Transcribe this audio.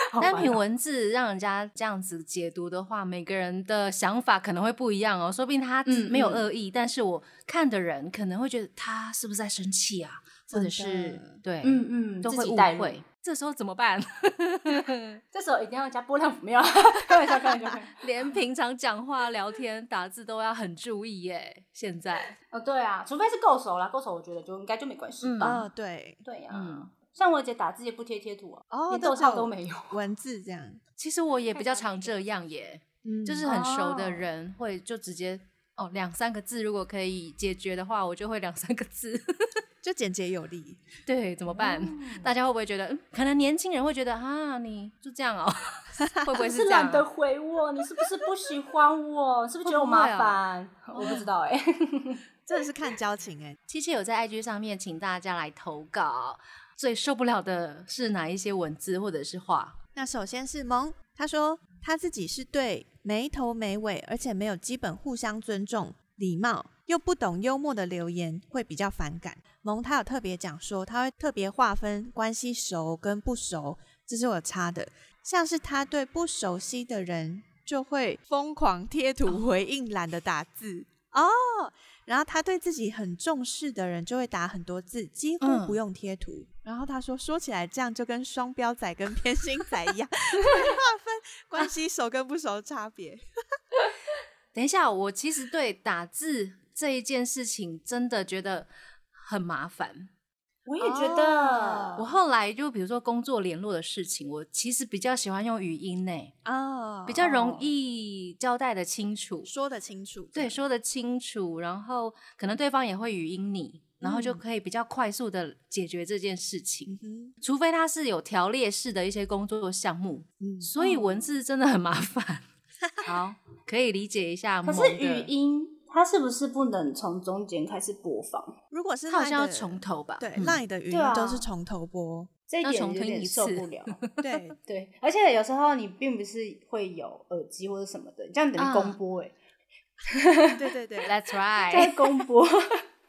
好单烦凭哦文字让人家这样子解读的话，每个人的想法可能会不一样哦。说不定他嗯没有嗯恶意，但是我看的人可能会觉得他是不是在生气啊，或者真是的对，嗯嗯，都自会己误带入。会。这时候怎么办？ 这时候一定要加波浪符， 没有，开玩笑，开玩笑。开玩笑连平常讲话、聊天、打字都要很注意耶。现在，哦，对啊，除非是够熟啦，够熟我觉得就应该就没关系嗯吧。哦对，对呀、嗯像我姐打字也不贴贴图啊，哦，连都逗只号都没有。文字这样，其实我也比较太常常这样耶。嗯，就是很熟哦的人会就直接哦两三个字，如果可以解决的话，我就会两三个字。 就简洁有力，对，怎么办？哦大家会不会觉得，嗯可能年轻人会觉得啊，你就这样哦， 会不会你这 是样懒得啊？回我，你是不是不喜欢我？ 你是不是觉得我麻烦？我不知道哎、真的是看交情哎，七七有在 IG 上面请大家来投稿，最受不了的是哪一些文字或者是话？那首先是萌，他说他自己是对没头没尾，而且没有基本互相尊重、礼貌，又不懂幽默的留言会比较反感。萌他有特别讲说，他会特别划分关系熟跟不熟，这是我插的。像是他对不熟悉的人就会疯狂贴哦图回应，懒得打字哦。然后他对自己很重视的人就会打很多字，几乎嗯不用贴图。然后他说，说起来这样就跟双标仔跟偏心仔 一样，会划分关系熟跟不熟差别。 等一下，我其实对打字这一件事情真的觉得很麻烦。我也觉得，哦我后来就比如说工作联络的事情，我其实比较喜欢用语音呢、哦比较哦容易交代的清楚，说得清楚。对，说的清楚，然后可能对方也会语音你，然后就嗯可以比较快速的解决这件事情。嗯哼，除非他是有条列式的一些工作项目，嗯，所以文字真的很麻烦。好，可以理解一下可萌的。是语音它是不是不能从中间开始播放？如果是他好像 Line 要的从头吧？对嗯 Line 的语音对啊都是从头播，这一要点重有听点一受次 不了。对，对，而且有时候你并不是会有耳机或者什么的，这样等啊于公播哎、对对对。 ，That's 这 right。是公 播。